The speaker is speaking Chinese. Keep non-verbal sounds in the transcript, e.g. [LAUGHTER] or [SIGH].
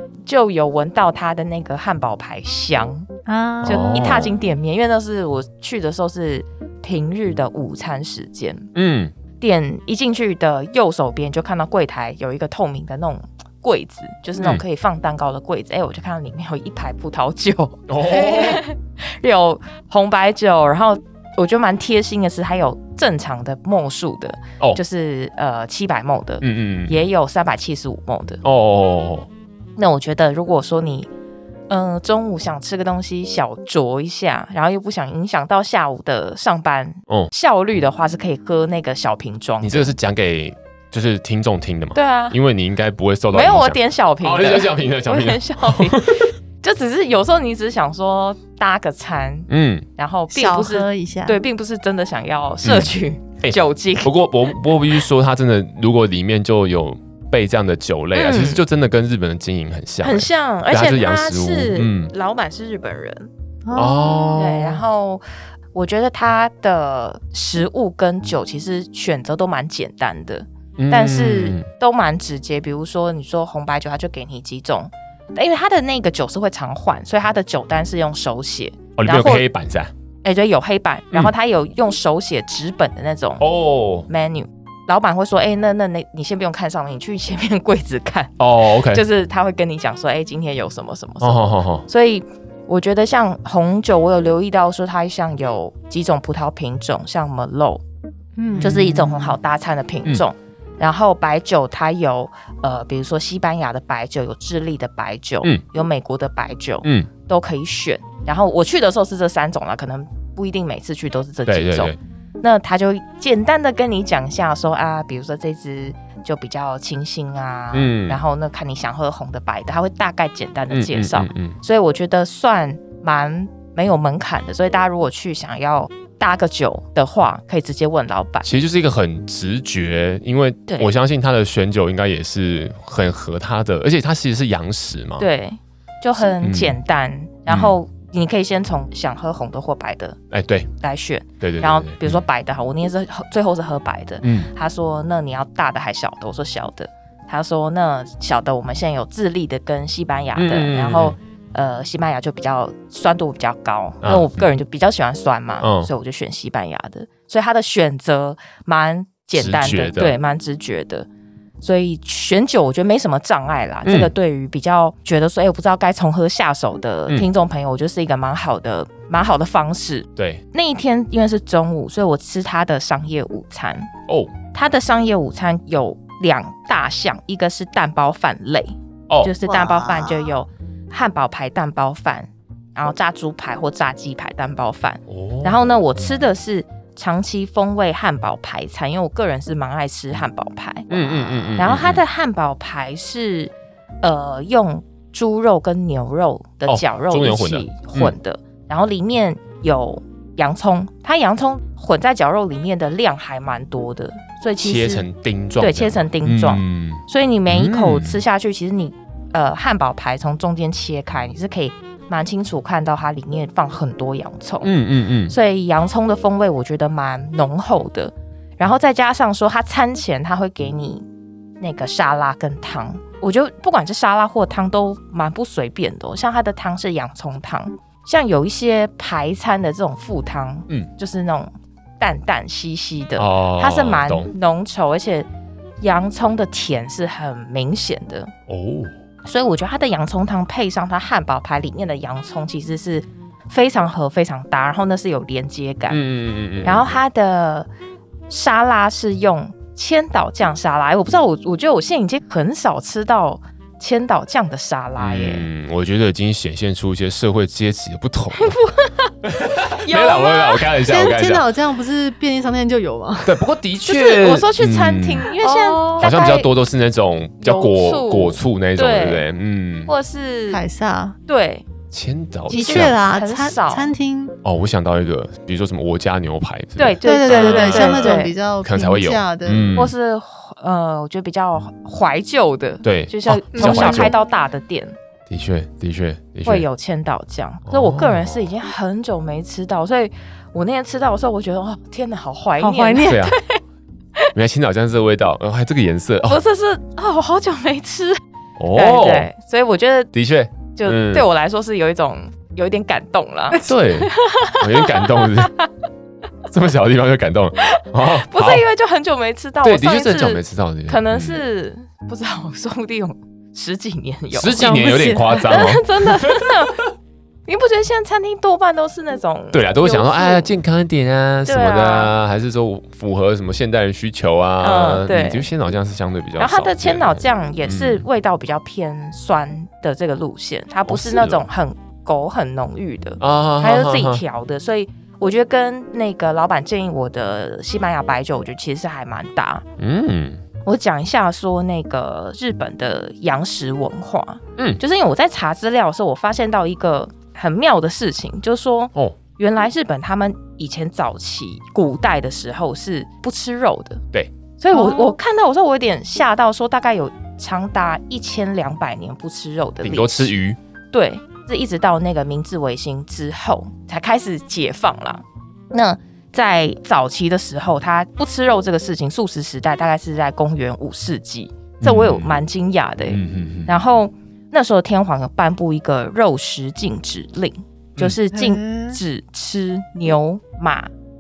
就有闻到它的那个汉堡排香，啊就哦一踏进店面，因为那是我去的时候是平日的午餐时间，嗯，店一进去的右手边就看到柜台有一个透明的那种柜子，就是那种嗯可以放蛋糕的柜子。哎、我就看到里面有一排葡萄酒， [LAUGHS] 哦，有红白酒，然后我觉得蛮贴心的是，还有正常的墨数的，哦就是呃七百墨的， [LAUGHS] 嗯嗯，[LAUGHS] 嗯也有三百七十五墨的。哦哦，哦那我觉得，如果说你，嗯、中午想吃个东西小酌一下，然后又不想影响到下午的上班哦效率的话，是可以喝那个小瓶装你。这个是讲给就是听众听的嘛？对啊，因为你应该不会受到没有影响我点小瓶哦，的，你讲小瓶的小我瓶的点，小瓶， [LAUGHS] 就只是有时候你只是想说搭个餐，嗯。然后并小不是喝一下，对，，并不是真的想要摄取哎酒精。不过我不过必须说，它真的如果里面就有备这样的酒类啊，嗯其实就真的跟日本的经营很像、很欸像，而对它且是洋他食物是嗯老板是日本人，哦。对，然后我觉得它的食物跟酒其实选择都蛮简单的，嗯但是都蛮直接。比如说你说红白酒，它就给你几种，因为它的那个酒是会常换，所以它的酒单是用手写，哦，里面然有后黑板噻，哎，对，有黑嗯板，然后它有用手写纸本的那种哦 menu。老板会说：“哎、那那那，你先不用看上面，你去前面柜子看，哦，OK，就是他会跟你讲说，哎、今天有什么什么什么。哦好好好，所以我觉得像红酒，我有留意到说它像有几种葡萄品种，像 Merlot 嗯就是一种很好搭餐的品种。嗯然后白酒它有呃，比如说西班牙的白酒，有智利的白酒，嗯有美国的白酒，嗯，都可以选。然后我去的时候是这三种啦，可能不一定每次去都是这对几对种。对，那他就简单的跟你讲一下说啊，比如说这支就比较清新啊，嗯然后那看你想喝红的白的，他会大概简单的嗯介绍。嗯嗯嗯所以我觉得算蛮没有门槛的。所以大家如果去想要搭个酒的话，可以直接问老板。其实就是一个很直觉，因为对我相信他的选酒应该也是很合他的，而且他其实是洋食嘛，，对，就很哦嗯简单。然后你可以先从想喝红的或白的哎，对对来选，对对，然后对比如说，白的哈，我那天是喝最后是喝白的。嗯，他说：“那你要大的还小的？”我说：“小的。”他说：“那小的我们现在有智利的跟西班牙的，嗯然后呃，西班牙就比较酸度比较高，嗯因为我个人就比较喜欢酸嘛，嗯所以我就选西班牙的。所以他的选择蛮简单直觉的，的对，蛮直觉的。”所以选酒我觉得没什么障碍啦，嗯这个对于比较觉得说，哎、我不知道该从何下手的嗯听众朋友，我觉得是一个蛮好的、蛮好的方式。对那一天因为是中午，所以我吃他的商业午餐。哦它的商业午餐有两大项，一个是蛋包饭类，哦就是蛋包饭哇就有汉堡排蛋包饭，然后炸猪排或炸鸡排蛋包饭。哦，然后呢，我吃的是长期风味汉堡排餐，因为我个人是蛮爱吃汉堡排。嗯嗯嗯嗯，然后它嗯的汉堡排是呃用猪肉跟牛肉的哦绞肉中一原混的起混的，然后里面有洋葱，它洋葱混在绞肉里面的量还蛮多的，所以嗯其切实成丁状这样，对切成丁状，嗯所以你每一口嗯吃下去，其实你呃汉堡排从中间切开，你是可以蛮清楚看到它里面放很多洋葱。嗯嗯嗯，所以洋葱的风味我觉得蛮浓厚的。然后再加上说，它餐前它会给你那个沙拉跟汤，我觉得不管是沙拉或汤都蛮不随便的哦、像它的汤是洋葱汤，像有一些排餐的这种副汤，嗯嗯，就是那种淡淡稀稀的，哦它是蛮懂浓稠，而且洋葱的甜是很明显的。哦，所以我觉得它的洋葱汤配上它汉堡排里面的洋葱，其实是非常合、非常搭，然后那是有连接感。嗯嗯嗯嗯，然后它的沙拉是用千岛酱沙拉，哎我不知道我，我觉得我现在已经很少吃到千岛酱的沙拉耶，嗯，我觉得已经显现出一些社会阶级的不 [LAUGHS] 同了。嗯没有啊啦，我没有啦我开玩笑，我开千玩千笑。岛酱不是便利商店就有吗？对，不过的就确，是我说去餐厅，嗯因为现在哦好大像比概较多都是那种比较油果醋果醋那种，对对不对？嗯，或是凯撒对千岛的酱确啦，很餐少餐厅哦，我想到一个，比如说什么我家牛排之类对的，对对对对对对，像那种对比较可能才会有平价的，嗯，或是呃，我觉得比较怀旧的，对，就哦像比较从小怀旧开到大的店的确的确的确哦会有千岛酱，所以我个人是已经很久没吃到，所以我那天吃到的时候，我觉得哦，天哪，好怀好念，怀念。对啊。原来青岛酱是这个味道，然后还有这个颜色 [LAUGHS] 不哦是是啊，我好久没吃，对哦，对，所以我觉得的确就嗯对我来说是有一种有一点感动 [LAUGHS] 啦，对，哦我有点感动是不是 [LAUGHS] 这么小的地方就感动了哦，不好是因为就很久没吃到，对，我的上确一是很久没次吃到的，可能嗯是不知 [LAUGHS] 道，说不定有十几年有，十几年有点夸张真哦。的 [LAUGHS] 真的真的，你不觉得现在餐厅多半都是那种 [LAUGHS] 对啦，都会想说，有素哎，健康一点啊，什对啊么的啊，还是说符合什么现代人需求啊？嗯对嗯就千岛酱是相对比较少见。嗯然后它的千岛酱也是味道比较偏酸的这个路线，它不是那种很狗很浓郁的，哦啊，它是自己哈哈哈调的，所以我觉得跟那个老板建议我的西班牙白酒，我觉得其实是还蛮搭。嗯，我讲一下说那个日本的洋食文化，嗯嗯，就是因为我在查资料的时候，我发现到一个很妙的事情，就是说哦，原来日本他们以前早期古代的时候是不吃肉的，对，所以我、哦我看到我说我有点吓到，说大概有长达一千两百年不吃肉的历顶史，多吃鱼对，是一直到那个明治维新之后才开始解放啦。那在早期的时候，他不吃肉这个事情，素食时代大概是在公元五世纪，这我有蛮惊讶的欸、嗯嗯嗯，然后那时候天皇有颁布一个肉食禁止令，就是禁嗯止吃牛、马、